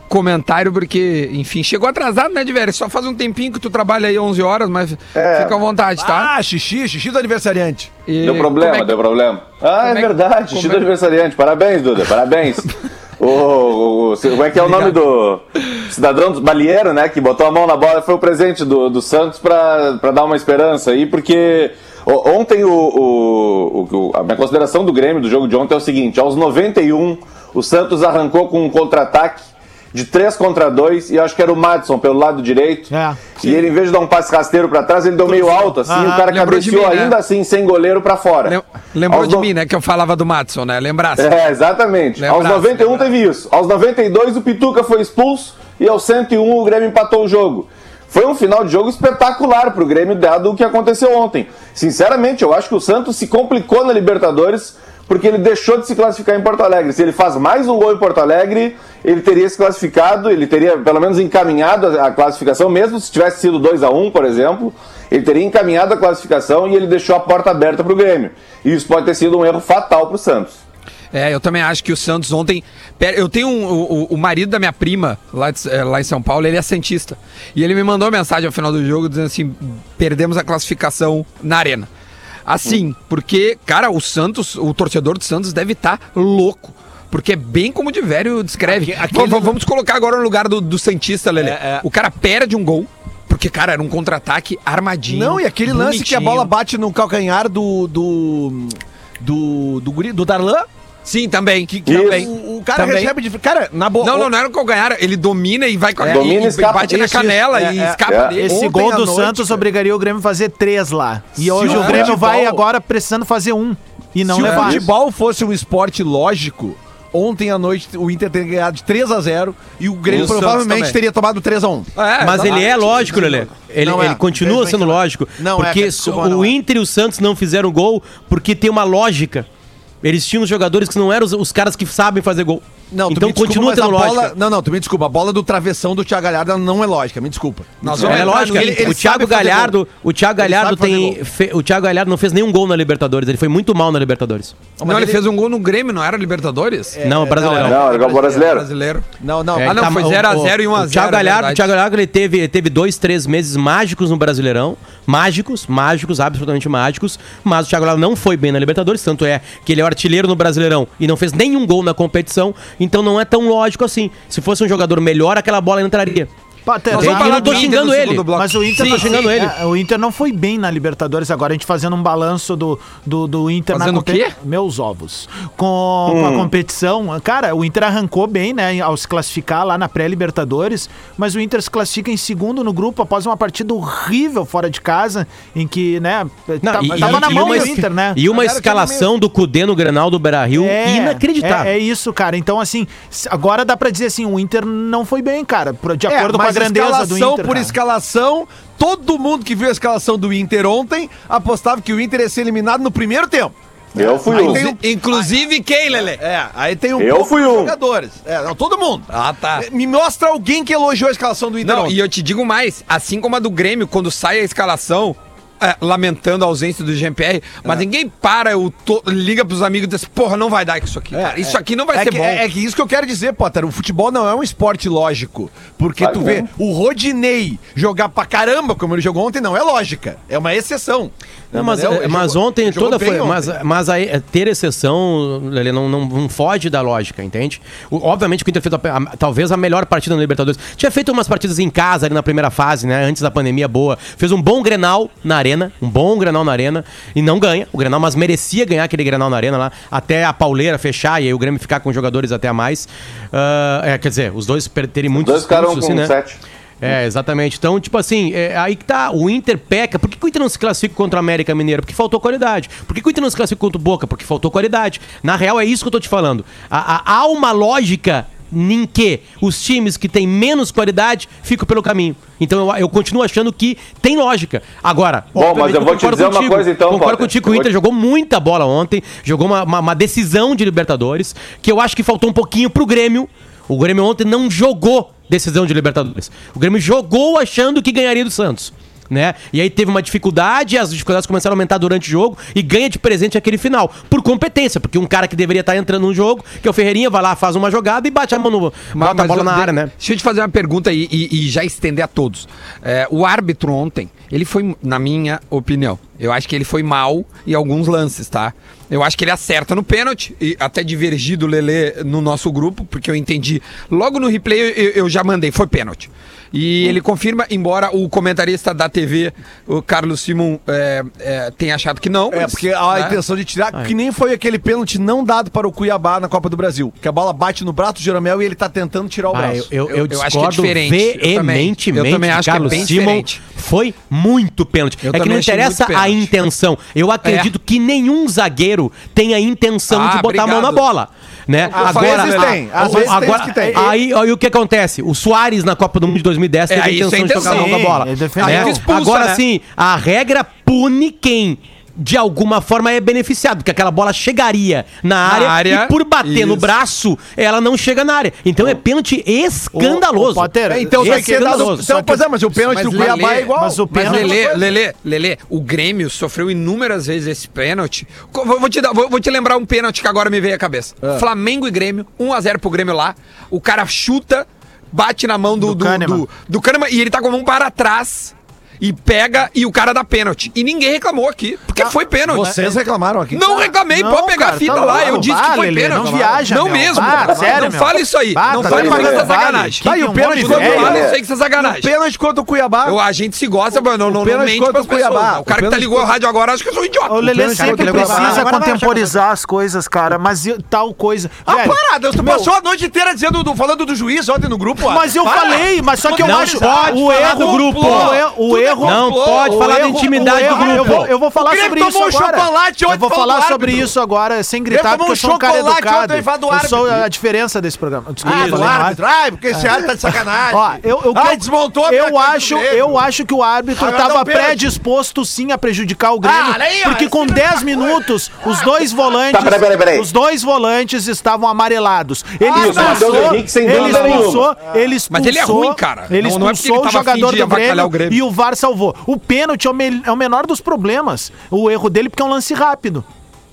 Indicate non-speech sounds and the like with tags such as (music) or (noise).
comentário, porque, enfim, chegou atrasado, né, de velho? Só faz um tempinho que tu trabalha aí 11 horas, mas fica à vontade, tá? Ah, xixi, xixi do aniversariante. E É. Deu problema, como é que- deu problema. Ah, é como é que- verdade, como xixi é- do aniversariante. Parabéns, (laughs) Duda, parabéns. O, o- o- como é que é o nome do cidadão do Balieiro, né? Que botou a mão na bola. Foi o presente do, do Santos pra, pra dar uma esperança aí, porque o- ontem o, o- o- a minha consideração do Grêmio, do jogo de ontem, é o seguinte: aos 91, o Santos arrancou com um contra-ataque de 3 contra 2 e acho que era o Madison pelo lado direito. É, e ele, em vez de dar um passe rasteiro pra trás, ele deu meio alto, assim, Aham, o cara lembrou de cabeceou mim, né? ainda assim, sem goleiro pra fora. Lem- Lembrou Aos de no- mim, né? Que eu falava do Matson, né? Lembrasse. É, exatamente. Lembrasse, aos 91 lembrasse. teve isso. Aos 92 o Pituca foi expulso e aos 101 o Grêmio empatou o jogo. Foi um final de jogo espetacular pro Grêmio, dado o que aconteceu ontem. Sinceramente, eu acho que o Santos se complicou na Libertadores porque ele deixou de se classificar em Porto Alegre. Se ele faz mais um gol em Porto Alegre, ele teria se classificado, ele teria pelo menos encaminhado a a classificação, mesmo se tivesse sido 2 a 1 por exemplo, ele teria encaminhado a classificação e ele deixou a porta aberta pro Grêmio. E isso pode ter sido um erro fatal pro Santos. É, eu também acho que o Santos ontem. Pera, Eu tenho um- o, o- o marido da minha prima, lá, de- eh, lá em São Paulo, ele é Santista. E ele me mandou uma mensagem ao final do jogo dizendo assim: perdemos a classificação na arena. Assim, porque, cara, o Santos, o torcedor do Santos deve estar louco. Porque é bem como o de velho descreve. Aque- Vam- aquele- vam- Vamos colocar agora no lugar do, do Santista, Lele. É, é. O cara perde um gol. Porque, cara, era um contra-ataque armadinho. Não, e aquele lance que a bonitinho. bola bate no calcanhar do. do. do. do, guri- do Darlan. Sim, também. Que, Isso. também. O, o cara Também. recebe de. Cara, na boa. Não, não, não era o calcanhar. Ele domina e vai com a É, e- domina e e, escapa. bate na Isso, canela isso. e É, é. escapa É. dele. Esse Ontem gol à do noite, Santos cara. obrigaria o Grêmio a fazer três lá. E Se hoje o o Grêmio futebol- vai agora precisando fazer um e não Se o levar. futebol fosse um esporte lógico, ontem à noite o Inter teria ganhado de 3 a 0 e o Grêmio E o Santos provavelmente também. teria tomado 3 a 1 É, Mas tá ele lá. é lógico, Lelê. Ele, Não é. ele continua Infelizmente sendo não é. lógico. Não é, porque cara, desculpa, so- não o é. Inter e o Santos não fizeram gol porque tem uma lógica. Eles tinham jogadores que não eram os, os caras que sabem fazer gol. Não, tu então me desculpa, continua mas a tendo lógica. bola, Não, não, tu me desculpa. A bola do travessão do Thiago Galhardo não é lógica, me desculpa. Nós Não, vamos é entrar lógico. no ele- Inter. ele o Thiago sabe fazer Galhardo, gol. o Thiago Ele Galhardo sabe fazer tem gol. fe- o Thiago Galhardo não fez nenhum gol na Libertadores, ele foi muito mal na Libertadores. Não, ele ele- É. fez um gol no Grêmio, não era Libertadores? não, Brasileirão. Não, era igual o brasileiro. Brasileiro. Não, não. É, Ah, não, foi o- 0 a 0 e 1 a o Thiago 0, Galhardo, verdade. o Thiago Galhardo ele teve, ele teve dois, três meses mágicos no Brasileirão. Mágicos, mágicos, absolutamente mágicos. Mas o Thiago Galhardo não foi bem na Libertadores, tanto é que ele é o artilheiro no Brasileirão e não fez nenhum gol na competição. Então não é tão lógico assim. Se fosse um jogador melhor, aquela bola entraria. Pá, até- Nós Eu vamos falar não tô do Inter xingando um no ele. segundo bloco. Mas o Inter, Sim, não- xingando ele. é, o Inter não foi bem na Libertadores agora. A gente fazendo um balanço do, do, do Inter Fazendo na o competição. quê? Meus ovos. Com, com a competição. Cara, o Inter arrancou bem, né? Ao se classificar lá na pré-Libertadores. Mas o Inter se classifica em segundo no grupo após uma partida horrível fora de casa. Em que, né? Não, tá- e- tava e- na e mão uma do es- Inter, né? E um uma Galhardo tinha escalação do Cudê no Granal do Beira-Rio inacreditável. É, é isso, cara. Então, assim, s- agora dá pra dizer assim, o Inter não foi bem, cara. por- De É, acordo com a mas grandeza do escalação Inter. por cara. escalação, todo mundo que viu a escalação do Inter ontem apostava que o Inter ia ser eliminado no primeiro tempo. Eu fui Aí um. tem o- Inclusive quem, Lele? É, aí tem um Eu pouco fui de um. jogadores. É, não, todo mundo. Ah, tá. Me mostra alguém que elogiou a escalação do Inter Não, ontem. e eu te digo mais, assim como a do Grêmio, quando sai a escalação, é, lamentando a ausência do GMPR, É. mas ninguém para, o to- liga pros amigos e diz, porra, não vai dar isso aqui, cara. Isso aqui não vai é ser que, bom. É, é que isso que eu quero dizer, Potter. O futebol não é um esporte lógico. Porque Claro tu que vê não. o Rodinei jogar pra caramba, como ele jogou ontem, não é lógica. É uma exceção. Não, mas, Entendeu? é, Ele mas jogou- ontem ele jogou toda bem foi. ontem. Mas, mas aí, é, ter exceção, ele não, não, não foge da lógica, entende? O- obviamente que o Inter fez a- a- talvez a melhor partida na Libertadores. Tinha feito umas partidas em casa ali na primeira fase, né? Antes da pandemia boa. Fez um bom Grenal na arena, um bom Grenal na arena. E não ganha o Grenal, mas merecia ganhar aquele Grenal na arena lá. Até a pauleira fechar e aí o Grêmio ficar com jogadores até a mais. Ah, é, quer dizer, os dois per- terem muitos assim, né? Dois caras um expulsos, com sete. é, exatamente. Então, tipo assim, é, aí que tá, o Inter peca. Por que, que o Inter não se classifica contra o América Mineiro? Porque faltou qualidade. Por que, que o Inter não se classifica contra o Boca? Porque faltou qualidade. Na real, é isso que eu tô te falando. A- a- há uma lógica em que os times que têm menos qualidade ficam pelo caminho. Então eu, eu continuo achando que tem lógica. Agora, Bom, mas obviamente, eu vou te concordo dizer uma contigo. coisa, então, Concordo Potter. contigo, que Eu o vou Inter te- jogou muita bola ontem, jogou uma, uma- uma decisão de Libertadores, que eu acho que faltou um pouquinho pro Grêmio. O Grêmio ontem não jogou decisão de Libertadores. O Grêmio jogou achando que ganharia do Santos. né? E aí teve uma dificuldade, as dificuldades começaram a aumentar durante o jogo e ganha de presente aquele final. Por competência, porque um cara que deveria estar entrando no jogo, que é o Ferreirinha, vai lá, faz uma jogada e bate a mão no. bota a bola eu- na de- área, né? Deixa eu te fazer uma pergunta aí e, e já estender a todos. É, o árbitro ontem, ele foi, na minha opinião, eu acho que ele foi mal em alguns lances, tá? Eu acho que ele acerta no pênalti, e até divergi do Lelê no nosso grupo, porque eu entendi. Logo no replay eu, eu- eu já mandei, foi pênalti. Hum. E ele confirma, embora o comentarista da TV, o Carlos Simon, é, é, tenha achado que não. É, mas, porque a né? intenção de tirar, que nem foi aquele pênalti não dado para o Cuiabá na Copa do Brasil. Que a bola bate no braço do Jeromel e ele tá tentando tirar o Ah, braço. eu, eu, eu Eu- eu acho que é discordo diferente. Eu também. veementemente Eu também de acho que é Carlos bem Simon. diferente. Foi muito pênalti. Eu é que também não achei interessa muito a pênalti. É. intenção. Eu acredito que nenhum zagueiro tenha a intenção Ah, de botar a mão na obrigado. bola. Né? Às agora, vezes tem, às a- vezes tem agora, os que tem. Aí, aí o que acontece? O Soares na Copa do Mundo de 2010 É, teve a isso é intenção de jogar a mão com a intenção. bola. Ele defendeu. né? Aí expulsa, agora né? sim, a regra pune quem de alguma forma é beneficiado, porque aquela bola chegaria na área, área, e por bater no isso. braço, ela não chega na área. Então é pênalti Ô, escandaloso. Potter, É, então, Esse vai ser dado- escandaloso. então, Só que- pois é, mas o pênalti mas do Cuiabá Lelê- é igual. mas o Mas pênalti- Lelê, Lelê, Lelê, o Grêmio sofreu inúmeras vezes esse pênalti. Co- Vou, vou te dar- vou- vou te lembrar um pênalti que agora me veio à cabeça. Ah. Flamengo e Grêmio, 1x0 pro Grêmio lá. O cara chuta, bate na mão do, Do do, Kahneman. do- do Kahneman e ele tá com a mão para trás. E pega e o cara dá pênalti. E ninguém reclamou aqui, Ah, porque foi pênalti. É. Vocês reclamaram aqui. Não reclamei, Não, pode pegar cara, a fita tá lá. louco. Eu disse Bah, que foi Lelê, pênalti. não viaja, Não meu. mesmo. Bah, sério, não meu. fala isso aí. Bah, não tá fala doido, mais essa velho. sacanagem. Tá, e o pênalti Que é contra homem o Fala velho. isso Cuiabá. aí que essa sacanagem. O pênalti contra o Cuiabá. Eu, a gente se gosta, mas não, não, Ah, o pênalti mente contra pras o Cuiabá. pessoas. O O cara que tá pênalti ligou a contra- rádio agora acha que eu sou um idiota. O Lelê pênalti sempre contra o Cuiabá. precisa Agora vai, contemporizar as coisas, cara, mas e- tal coisa. Ah, Velho, para! Deus, tu meu, passou a noite inteira dizendo, do- falando do juiz ontem no grupo. ó. Mas eu Para! falei, mas só que eu Não acho pode o falar erro do grupo. o erro, o erro Não pode é o falar da erro- intimidade o erro- do grupo. Eu vou, eu vou falar O Grêmio sobre isso tomou um agora. chocolate ontem eu vou falando falar do sobre árbitro. isso agora sem Grêmio gritar tomou porque um eu sou um cara chocolate educado. ontem falando do Eu sou árbitro. a diferença desse programa. Desculpa, Ah, eu do falei errado. árbitro. Ai, porque esse árbitro tá de sacanagem. Ó, eu, eu, Ai, Ah, desmontou a minha eu camisa do acho, Grêmio. eu acho que o árbitro Agora dá estava um pênalti. predisposto sim a prejudicar o Grêmio, Ah, olha aí, ó, porque esse com é 10 minutos os dois volantes, Tá, peraí, peraí, peraí. os dois volantes estavam amarelados. Ele Ah, não, Matheus expulsou, Henrique, sem ele dúvida expulsou, ele expulsou, Mas ele é ruim, cara. Ele Não- não é porque expulsou ele o tava afim jogador de do Grêmio, avacalhar o Grêmio. e o VAR salvou. O pênalti é o, me- é o menor dos problemas. O erro dele porque é um lance rápido.